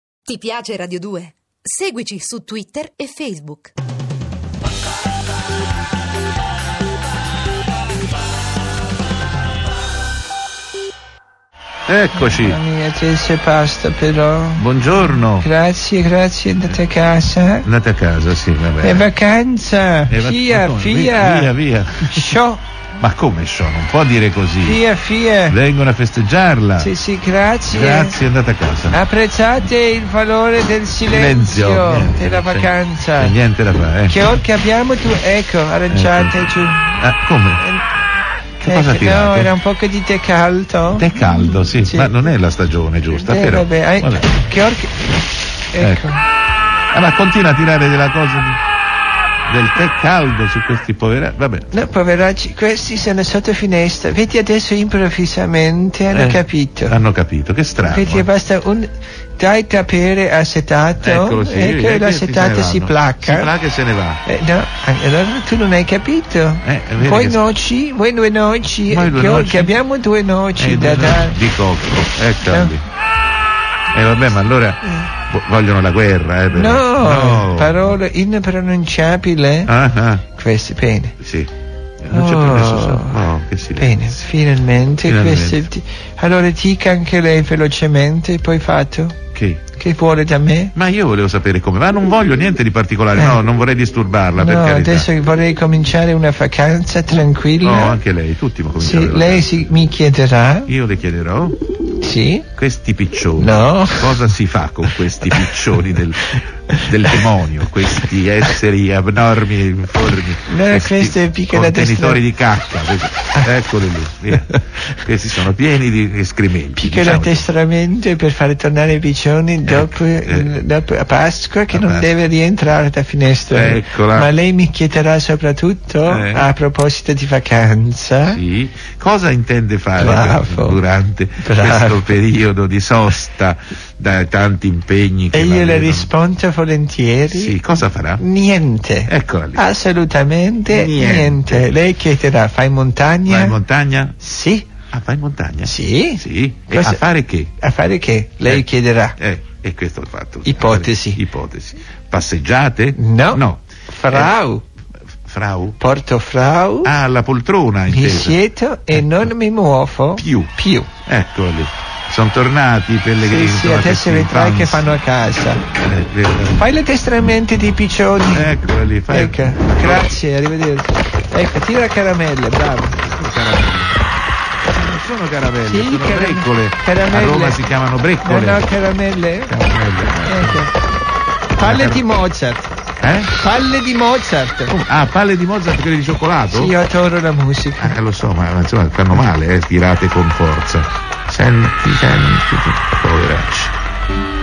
Ti piace Radio 2? Seguici su Twitter e Facebook. Eccoci, Mamma mia, che c'è pasta però. buongiorno. Grazie, grazie, andate a casa. Andate a casa, sì, va È bene. vacanza. Eh, va- Eh, Fia, Madonna, fia. Via, via. Sciò, Ma come sono? Non può dire così. fia, fia. Vengono a festeggiarla. Sì, sì, grazie. Grazie, andate a casa. Apprezzate il valore del silenzio, niente, della c'è- vacanza. c'è Niente da fare. eh. Che orca abbiamo tu? Ecco, aranciate giù. Ah, come? Che cosa Ecco, no, tirate? era un po' di tè caldo. È caldo, sì, Eh, Sì. ma non è la stagione giusta, Eh, però. vabbè, hai- Vabbè. Che orca... Ecco. Ecco. Ah, ma continua a tirare della cosa di- del tè caldo su questi poveri. Vabbè. No, poveracci, questi sono sotto finestra. Vedi adesso improvvisamente hanno Eh, capito. Hanno capito, che strano. Perché eh. basta un dai tapere acetato Eccolo, sì, e che eh, l'acetato questi se si ne vanno. placca. Si placca e se ne va. Eh, no, allora tu non hai capito. Eh, è vero voi che- noci, voi due noci, Voi eh, due che, noci. che abbiamo due noci Eh, da Eh? due- dare. Di cocco, eccoli. E vabbè, ma allora vo- vogliono la guerra, eh? per- No, parola impronunciabile. Ah, ah, Questo, bene. sì. Non c'è più Oh. nessuno. Oh, che si Bene, finalmente, Finalmente. questo è il ti- Allora dica anche lei velocemente, poi fatto. Che? Che vuole da me? Ma io volevo sapere come, ma non voglio niente di particolare, no, non vorrei disturbarla, per Eh. no, carità. adesso vorrei cominciare una vacanza No, tranquilla. anche lei, tutti mi Sì, cominciano a lei si- mi chiederà, Io le chiederò, sì? questi piccioni, No. cosa si fa con questi piccioni del, del demonio, questi esseri abnormi e informi, No, questo è piccolo contenitori destro- di cacca, questi- eccoli lì, via. questi sono pieni di escrementi. Piccolo diciamo. addestramento per far tornare i piccioni dopo, eh. dopo a Pasqua che A non Pasqua. deve rientrare da finestra. Eccola. Ma lei mi chiederà soprattutto, Eh. a proposito di vacanza, Sì. Cosa intende fare Bravo. durante Bravo. questo periodo di sosta da tanti impegni? Che e io le vedono? rispondo volentieri, Sì, cosa farà? Mm. niente. Eccola lì. Ah, Assolutamente Niente. niente. Lei chiederà, fai montagna? Va in montagna? sì. Ah, va in montagna? eh. Sì. Sì. E Questo- a fare che? A fare che? Lei Eh. chiederà. Eh, e questo è il fatto. Ipotesi. Ipotesi. Passeggiate? No. No. Frau, Frau? porto frau, Ah, la poltrona mi intesa. siedo e non mi muovo. Più. Più. Eccolo Ecco, lì. Sono tornati i pellegrini. Sì, sì, insomma, questi adesso vedrai infami. che fanno a casa. Eh, vedo. Fai l'addestramento di piccioni. Eccola lì, Eh, fai. Ecco, grazie, arrivederci. Ecco, tira caramelle, bravo. Caramelle. Non sono caramelle, Sì, sono caramelle. breccole. Caramelle. A Roma si chiamano breccole. No, no, caramelle. Caramelle. Ecco. Palle di Mozart. Eh? Palle di Mozart. Ah, palle di Mozart quelle di Sì, cioccolato? io adoro la musica. Ah, lo so, ma ma insomma fanno male, eh, tirate con forza. Senti, senti, poveracci.